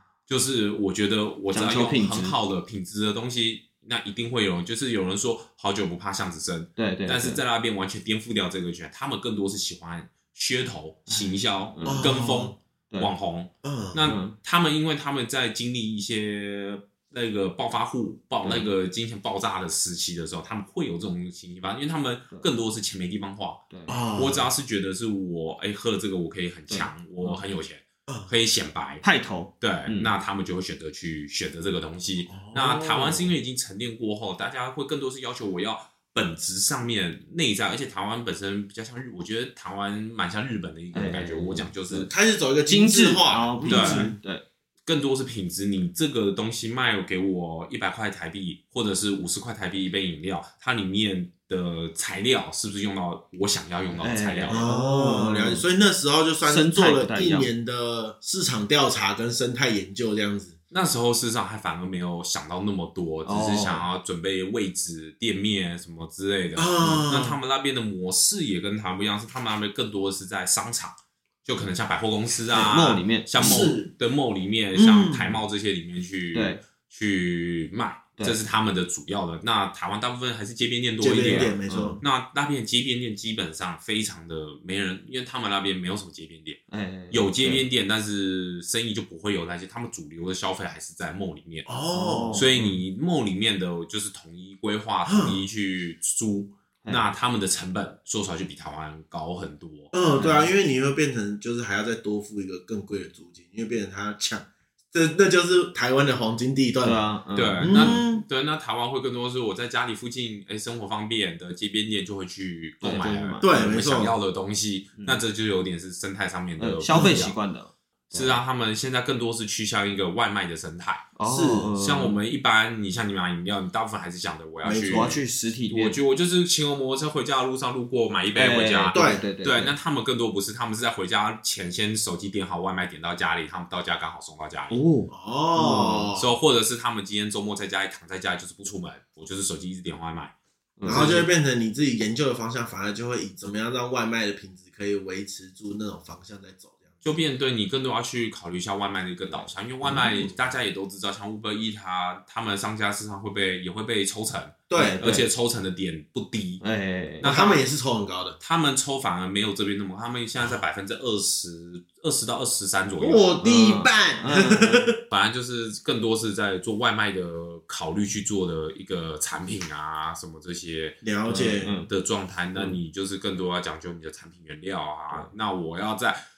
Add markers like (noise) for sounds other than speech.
就是我觉得我只要讲究品用质很好的品质的东西，那一定会有人，就是有人说好久不怕巷子深，对对，但是对在那边完全颠覆掉这个圈，他们更多是喜欢噱头、行销嗯、跟风、对网红。嗯，那嗯他们因为他们在经历一些。那个暴发户爆那对个金钱爆炸的时期的时候，他们会有这种情形吧？因为他们更多是钱没地方花，对啊，我只要是觉得是我哎、喝了这个我可以很强，我很有钱，嗯可以显白，派头，对，嗯那他们就会选择去选择这个东西。哦那台湾是因为已经沉淀过后，大家会更多是要求我要本质上面内在，而且台湾本身比较像日，我觉得台湾蛮像日本的一个哎感觉。哎哎我讲就是哦开始走一个精致哦致化，品对质，对，更多是品质，你这个东西卖给我一百块台币，或者是五十块台币一杯饮料，它里面的材料是不是用到我想要用到的材料？哎哎哎哦，了解。所以那时候就算是生做态不了太一一样年的市场调查跟生态研究这样子。那时候事实上还反而没有想到那么多，哦只是想要准备位置、店面什么之类的。啊嗯那他们那边的模式也跟台湾不一样，是他们那边更多的是在商场，就可能像百货公司啊、对 mall 里面像 mall 是的 mall 里面，嗯像台贸这些里面去对去卖。对这是他们的主要的。那台湾大部分还是街边店多这一边点，店没错嗯，那那边街边店基本上非常的没人，因为他们那边没有什么街边店，哎，有街边店，但是生意就不会有那些，他们主流的消费还是在 mall 里面，哦，嗯所嗯以你 mall 里面的就是统一 (gasps) 规划，嗯统一去租，嗯那他们的成本说出来就比台湾高很多。嗯，对啊，因为你会变成就是还要再多付一个更贵的租金，因为变成他抢，这那就是台湾的黄金地段对嘛。啊，嗯对，嗯那对那台湾会更多是我在家里附近，哎，生活方便的街边店就会去购对买购买对我没们错想要的东西嗯，那这就有点是生态上面的呃消费不一样习惯的，是啊让他们现在更多是趋向一个外卖的生态。哦像我们一般，你像你买饮料，你大部分还是想着我要没去，错我要去实体店，我去，我就是骑个摩托车回家的路上路过买一杯哎回家。对对对对，那他们更多不是，他们是在回家前先手机点好外卖点到家里，他们到家刚好送到家里。哦，哦，嗯所以或者是他们今天周末在家里躺在家里就是不出门，我就是手机一直点外卖。然嗯后就会变成你自己研究的方向，反而就会以怎么样让外卖的品质可以维持住那种方向在走，这样就变对你更多要去考虑一下外卖的一个导向，因为外卖大家也都知道，像 Uber E 它他们上架市场会被也会被抽成，对，而且抽成的点不低。哎，那他们也是抽很高的。他们抽反而没有这边那么，他们现在在百分之二十二十到二十三左右，我地半， (laughs) 嗯反正就是更多是在做外卖的考虑去做的一个产品啊，什么这些了解嗯的状态。那你就是更多要讲究你的产品原料啊。那我要在